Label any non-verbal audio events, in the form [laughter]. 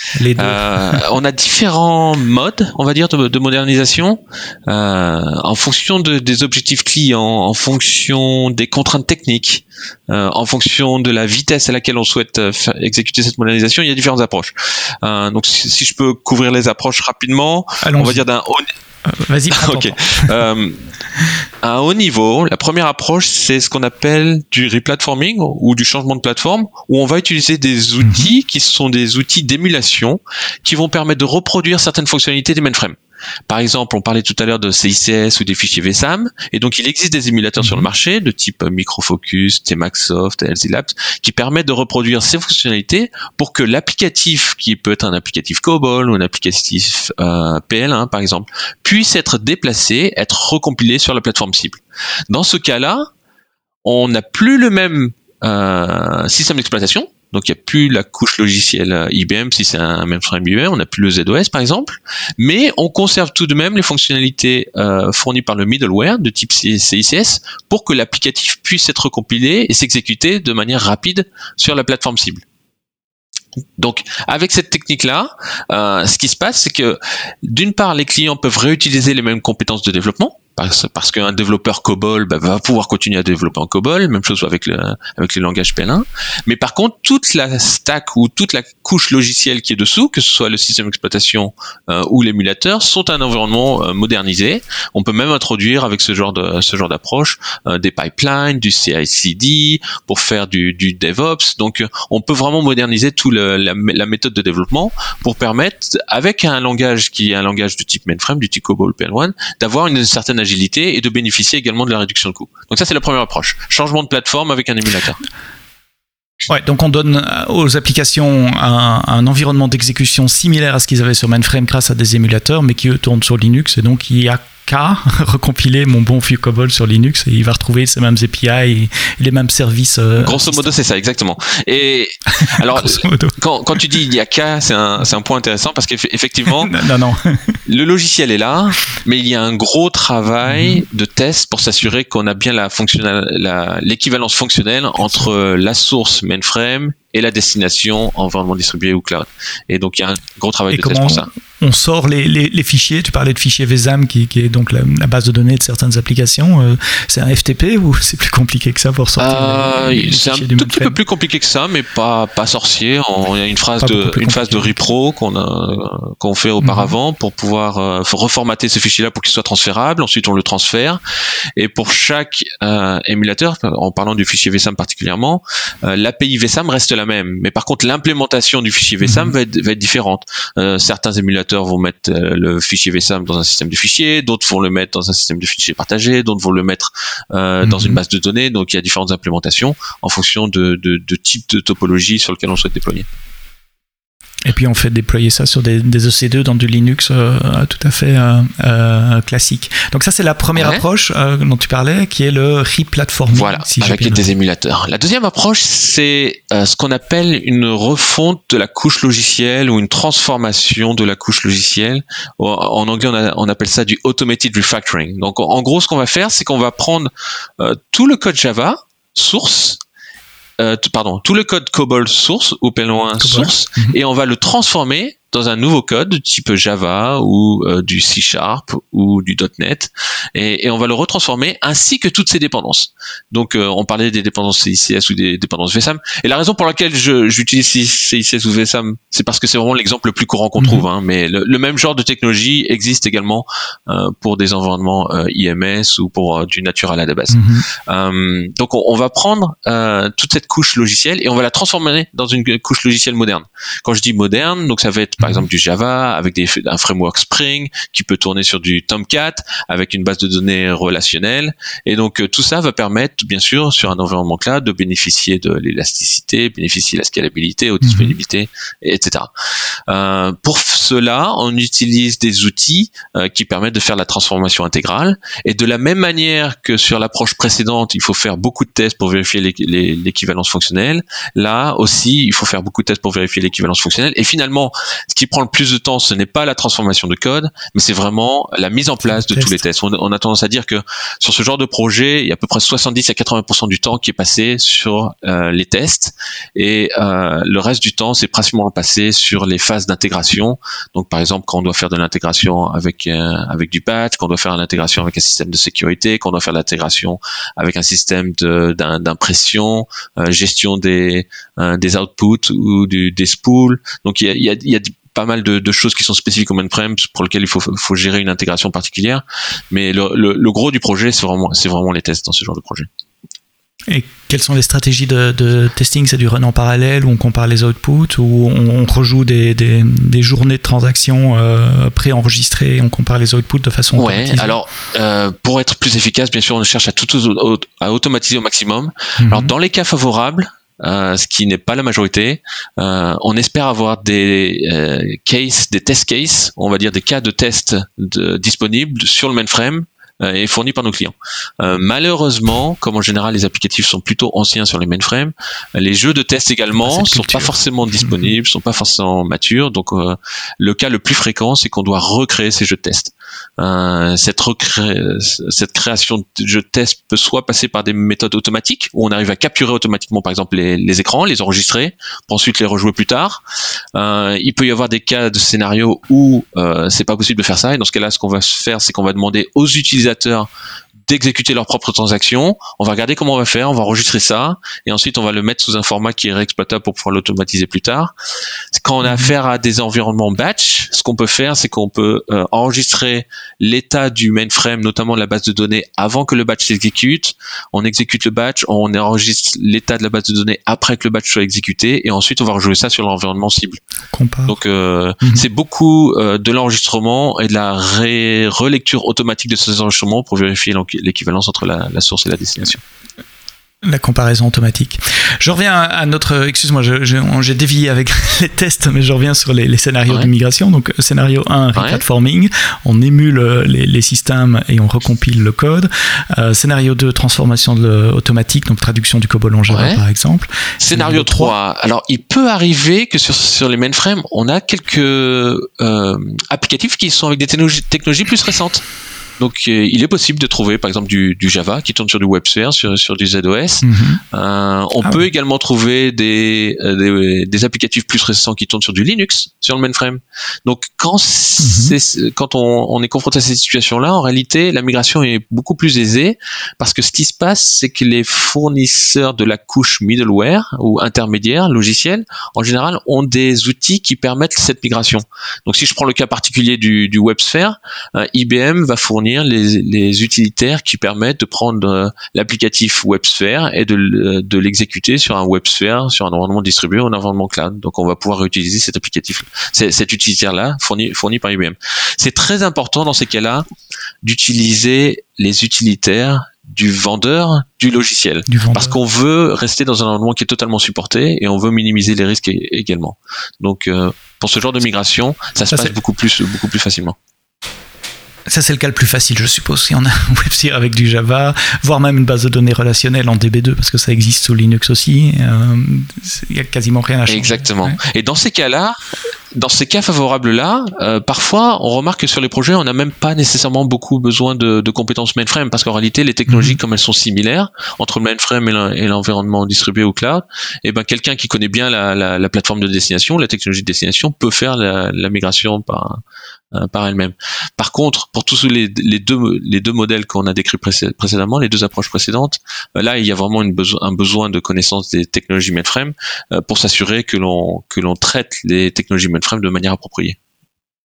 Euh, on a différents modes, on va dire, de, modernisation euh, en fonction des objectifs clients, en fonction des contraintes techniques, euh, en fonction de la vitesse à laquelle on souhaite exécuter cette modernisation. Il y a différentes approches. donc, si, je peux couvrir les approches rapidement, on va dire d'un Vas-y. ok. [laughs] Euh, à un haut niveau, la première approche, c'est ce qu'on appelle du replatforming ou du changement de plateforme, où on va utiliser des outils mhm. qui sont des outils d'émulation qui vont permettre de reproduire certaines fonctionnalités des mainframes. Par exemple, on parlait tout à l'heure de CICS ou des fichiers VSAM, et donc il existe des émulateurs sur le mhm. marché de type Microfocus, Tmaxsoft, LZ Labs, qui permettent de reproduire ces fonctionnalités pour que l'applicatif, qui peut être un applicatif COBOL ou un applicatif euh, PL1 par exemple, puisse être déplacé, être recompilé sur la plateforme cible. Dans ce cas-là, on n'a plus le même euh, système d'exploitation, donc il n'y a plus la couche logicielle euh, IBM si c'est un mainframe IBM, on n'a plus le ZOS par exemple, mais on conserve tout de même les fonctionnalités euh, fournies par le middleware de type CICS pour que l'applicatif puisse être compilé et s'exécuter de manière rapide sur la plateforme cible. Donc, avec cette technique-là, euh, ce qui se passe, c'est que d'une part, les clients peuvent réutiliser les mêmes compétences de développement, parce, parce qu'un développeur COBOL bah, va pouvoir continuer à développer en COBOL, même chose avec le, avec les langages PL1. Mais par contre, toute la stack ou toute la couche logicielle qui est dessous, que ce soit le système d'exploitation euh, ou l'émulateur, sont un environnement euh, modernisé. On peut même introduire avec ce genre de ce genre d'approche euh, des pipelines, du CI/CD pour faire du, du DevOps. Donc, on peut vraiment moderniser tout le, la, la, méthode de développement pour permettre, avec un langage qui est un langage de type mainframe, du type COBOL PL1, d'avoir une certaine agilité et de bénéficier également de la réduction de coûts. Donc ça, c'est la première approche. Changement de plateforme avec un émulateur. Ouais, donc on donne aux applications un, environnement d'exécution similaire à ce qu'ils avaient sur mainframe grâce à des émulateurs, mais qui eux tournent sur Linux, et donc il y a K, [laughs] recompiler mon bon vieux COBOL sur Linux et il va retrouver ces mêmes API et les mêmes services. Euh, Grosso modo, c'est ça, exactement. Et [laughs] alors, quand, quand, tu dis il y a K, c'est un, un, point intéressant parce qu'effectivement, [laughs] non, non. le logiciel est là, mais il y a un gros travail mhm. de test pour s'assurer qu'on a bien l'équivalence fonctionnelle entre la source mainframe et la destination environnement distribué ou cloud. Et donc il y a un gros travail de test pour ça. On sort les, les, fichiers, tu parlais de fichiers VESAM qui, qui est donc la, base de données de certaines applications. Euh, c'est un FTP ou [laughs] c'est plus compliqué que ça pour sortir euh, C'est un tout petit peu plus compliqué que ça, mais pas, pas sorcier. On, il y a une, phrase de, une phase de repro qu'on a qu'on fait auparavant mhm. pour pouvoir euh, reformater ce fichier-là pour qu'il soit transférable. Ensuite, on le transfère. Et pour chaque euh, émulateur, en parlant du fichier VSAM particulièrement, l'API VSAM reste la même. Mais par contre, l'implémentation du fichier VSAM mhm. va, être, va, être, différente. Euh, certains émulateurs vont mettre euh, le fichier VSAM dans un système de fichiers, d'autres vont le mettre dans un système de fichiers partagés, d'autres vont le mettre euh, dans une mhm. base de données. Donc, il y a différentes implémentations en fonction de, de, de type de topologie sur lequel on souhaite déployer. Et puis on fait déployer ça sur des, des EC2 dans du Linux euh, tout à fait euh, euh, classique. Donc ça c'est la première approche euh, dont tu parlais, qui est le replatforming. Voilà, si avec des émulateurs. La deuxième approche, c'est euh, ce qu'on appelle une refonte de la couche logicielle ou une transformation de la couche logicielle. En anglais, on, a, on appelle ça du automated refactoring. Donc en gros, ce qu'on va faire, c'est qu'on va prendre tout le code Java source euh, pardon, tout le code COBOL source, ou loin source, mhm. et on va le transformer dans un nouveau code type Java ou euh, du C Sharp ou du .NET et, et, on va le retransformer ainsi que toutes ses dépendances. Donc euh, on parlait des dépendances CICS ou des dépendances VSAM et la raison pour laquelle j'utilise CICS ou VSAM c'est parce que c'est vraiment l'exemple le plus courant qu'on mhm. trouve. Hein, mais le, même genre de technologie existe également euh, pour des environnements IMS ou pour du natural à la base. Mhm. donc on, on, va prendre toute cette couche logicielle et on va la transformer dans une couche logicielle moderne. Quand je dis moderne, donc ça va être par exemple du Java avec des, un framework Spring qui peut tourner sur du Tomcat avec une base de données relationnelle. Et donc euh, tout ça va permettre, bien sûr, sur un environnement cloud, de bénéficier de l'élasticité, bénéficier de la scalabilité, aux mhm. disponibilités, etc. Euh, pour cela, on utilise des outils euh, qui permettent de faire la transformation intégrale. Et de la même manière que sur l'approche précédente, il faut faire beaucoup de tests pour vérifier l'équivalence fonctionnelle. Là aussi, il faut faire beaucoup de tests pour vérifier l'équivalence fonctionnelle. Et finalement, ce qui prend le plus de temps, ce n'est pas la transformation de code, mais c'est vraiment la mise en place de tous les tests. On, a tendance à dire que sur ce genre de projet, il y a à peu près 70 à 80% du temps qui est passé sur euh, les tests, et euh, le reste du temps, c'est principalement passé sur les phases d'intégration. Donc, par exemple, quand on doit faire de l'intégration avec euh, avec du patch, quand on doit faire l'intégration avec un système de sécurité, quand on doit faire l'intégration avec un système d'impression, gestion des des outputs ou du, des spools. Donc, il y a, il y a, il y a pas mal de, choses qui sont spécifiques au mainframe pour lesquelles il faut, faut gérer une intégration particulière. Mais le, le, gros du projet, c'est vraiment, c'est vraiment les tests dans ce genre de projet. Et quelles sont les stratégies de, testing? C'est du run en parallèle où on compare les outputs, ou on, rejoue des, des, des, journées de transactions euh, préenregistrées et on compare les outputs de façon Ouais, alors euh, pour être plus efficace, bien sûr, on cherche à tout à automatiser au maximum. Mhm. Alors dans les cas favorables, ce qui n'est pas la majorité. Euh, on espère avoir des euh, cases, des test cases, on va dire des cas de test disponibles sur le mainframe euh, est fourni par nos clients. Euh, malheureusement, comme en général les applicatifs sont plutôt anciens sur les mainframes, les jeux de test également sont pas forcément disponibles, sont pas forcément matures. Donc euh, le cas le plus fréquent, c'est qu'on doit recréer ces jeux de test. Cette, cette création de jeux test peut soit passer par des méthodes automatiques où on arrive à capturer automatiquement par exemple les, les écrans, les enregistrer, pour ensuite les rejouer plus tard. il peut y avoir des cas de scénario où c'est pas possible de faire ça et dans ce cas-là, ce qu'on va faire, c'est qu'on va demander aux utilisateurs d'exécuter leurs propres transactions. On va regarder comment on va faire, on va enregistrer ça, et ensuite on va le mettre sous un format qui est réexploitable pour pouvoir l'automatiser plus tard. Quand on a mhm. affaire à des environnements batch, ce qu'on peut faire, c'est qu'on peut euh, enregistrer l'état du mainframe, notamment de la base de données, avant que le batch s'exécute. On exécute le batch, on enregistre l'état de la base de données après que le batch soit exécuté, et ensuite on va rejouer ça sur l'environnement cible. Donc euh, mhm. c'est beaucoup euh, de l'enregistrement et de la relecture automatique de ces enregistrements pour vérifier l'équivalence entre la, source et la destination. La comparaison automatique. Je reviens à notre. Excuse-moi, j'ai dévié avec [laughs] les tests, mais je reviens sur les, scénarios de migration. Donc, scénario 1, replatforming. On émule euh, les, systèmes et on recompile le code. Euh, scénario 2, transformation de, automatique, donc traduction du COBOL en Java, par exemple. Scénario, 3. Alors, il peut arriver que sur, sur les mainframes, on a quelques euh, applicatifs qui sont avec des technologies plus récentes. Donc euh, il est possible de trouver par exemple du, Java qui tourne sur du WebSphere, sur, sur du ZOS. Mhm. Euh, on ah peut également trouver des, euh, des, des, applicatifs plus récents qui tournent sur du Linux, sur le mainframe. Donc quand, mhm. quand on, on, est confronté à cette situation-là, en réalité la migration est beaucoup plus aisée parce que ce qui se passe, c'est que les fournisseurs de la couche middleware ou intermédiaire logiciel, en général, ont des outils qui permettent cette migration. Donc si je prends le cas particulier du, du WebSphere, IBM va fournir les, utilitaires qui permettent de prendre euh, l'applicatif WebSphere et de, l'exécuter sur un WebSphere, sur un environnement distribué ou un environnement cloud. Donc on va pouvoir utiliser cet applicatif, cet utilitaire-là fourni, fourni par IBM. C'est très important dans ces cas-là d'utiliser les utilitaires du vendeur du logiciel. Parce qu'on veut rester dans un environnement qui est totalement supporté et on veut minimiser les risques également. Donc, euh, pour ce genre de migration, ça se passe beaucoup plus, beaucoup plus facilement. Ça, c'est le cas le plus facile, je suppose. Si on a un [laughs] WebSphere avec du Java, voire même une base de données relationnelle en DB2, parce que ça existe sous Linux aussi, euh, il n'y a quasiment rien à changer. Exactement. Et dans ces cas-là, dans ces cas favorables-là, euh, parfois, on remarque que sur les projets, on n'a même pas nécessairement beaucoup besoin de, compétences mainframe, parce qu'en réalité, les technologies, mhm. comme elles sont similaires entre le mainframe et l'environnement distribué au cloud, eh ben quelqu'un qui connaît bien la, plateforme de destination, la technologie de destination, peut faire la, la migration par, euh, par elle-même. Par contre, pour tous les, deux, les deux modèles qu'on a décrits précédemment, les deux approches précédentes, euh, là, il y a vraiment une un besoin de connaissance des technologies mainframe euh, pour s'assurer que l'on que l'on traite les technologies mainframe de manière appropriée.